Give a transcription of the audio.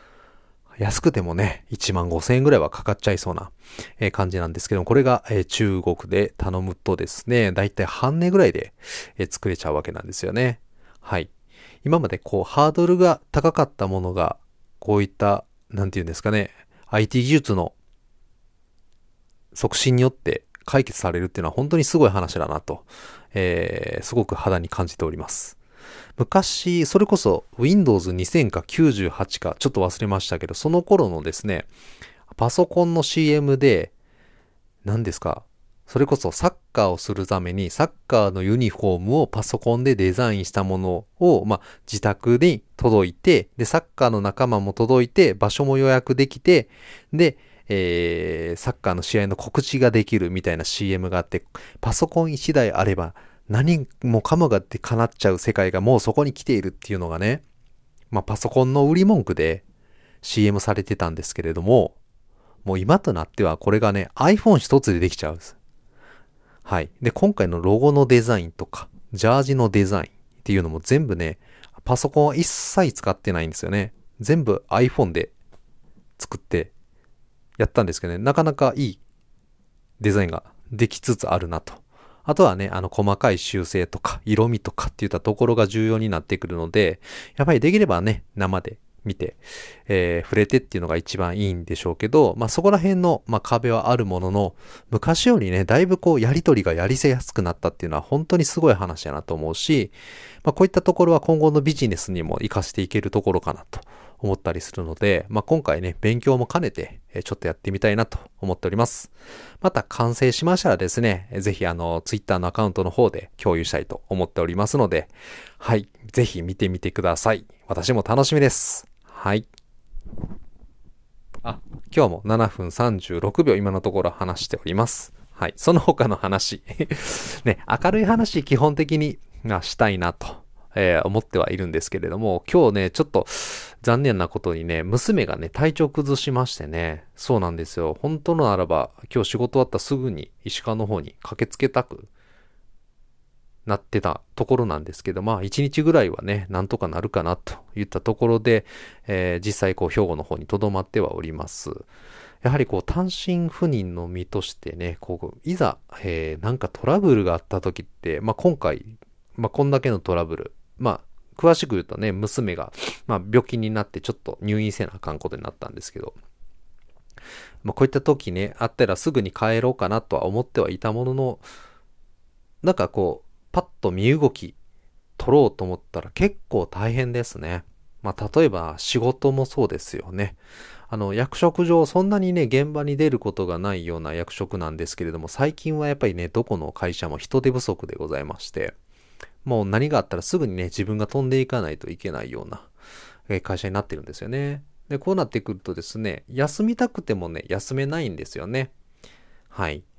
安くてもね、1万5千円ぐらいはかかっちゃいそうな、え感じなんですけども、これが、え中国で頼むとですね、だいたい半値ぐらいで、え作れちゃうわけなんですよね。はい。今までこう、ハードルが高かったものが、こういった、なんていうんですかね、IT 技術の促進によって解決されるっていうのは本当にすごい話だなと、えーすごく肌に感じております。昔、それこそ Windows 2000か98かちょっと忘れましたけど、その頃のですね、パソコンの CM で、何ですかそれこそサッカーをするためにサッカーのユニフォームをパソコンでデザインしたものを、まあ、自宅に届いて、で、サッカーの仲間も届いて、場所も予約できて、で、えーサッカーの試合の告知ができるみたいな CM があって、パソコン1台あれば何もかもがって叶っちゃう世界がもうそこに来ているっていうのがね、まあパソコンの売り文句で CM されてたんですけれども、もう今となってはこれがね iPhone 一つでできちゃうんです。はい。で、今回のロゴのデザインとか、ジャージのデザインっていうのも全部ね、パソコンは一切使ってないんですよね。全部 iPhone で作ってやったんですけどね、なかなかいいデザインができつつあるなと。あとはね、あの細かい修正とか色味とかっていったところが重要になってくるので、やっぱりできればね、生で見て、えー触れてっていうのが一番いいんでしょうけど、まあそこら辺の、まあ、壁はあるものの、昔よりね、だいぶこうやりとりがやりせやすくなったっていうのは本当にすごい話だなと思うし、まあこういったところは今後のビジネスにも活かしていけるところかなと思ったりするので、まあ今回ね、勉強も兼ねて、ちょっとやってみたいなと思っております。また完成しましたらですね、ぜひあの、ツイッターのアカウントの方で共有したいと思っておりますので、はい、ぜひ見てみてください。私も楽しみです。はい。あ、今日も7分36秒今のところ話しております。はい。その他の話。ね、明るい話基本的にまあしたいなと、えー思ってはいるんですけれども、今日ね、ちょっと残念なことにね、娘がね、体調崩しましてね、そうなんですよ。本当のならば、今日仕事終わったすぐに石川の方に駆けつけたくなってたところなんですけど、まあ一日ぐらいはね、なんとかなるかなといったところで、えー実際こう兵庫の方に留まってはおります。やはりこう単身赴任の身としてね、こう、いざ、えーなんかトラブルがあった時って、まあ今回、まあこんだけのトラブル、まあ詳しく言うとね、娘が、まあ病気になってちょっと入院せなあかんことになったんですけど、まあこういった時ね、あったらすぐに帰ろうかなとは思ってはいたものの、なんかこう、パッと身動き取ろうと思ったら結構大変ですね。まあ、例えば仕事もそうですよね。あの、役職上そんなにね、現場に出ることがないような役職なんですけれども、最近はやっぱりね、どこの会社も人手不足でございまして、もう何があったらすぐにね、自分が飛んでいかないといけないようなえ会社になってるんですよね。で、こうなってくるとですね、休みたくてもね、休めないんですよね。はい。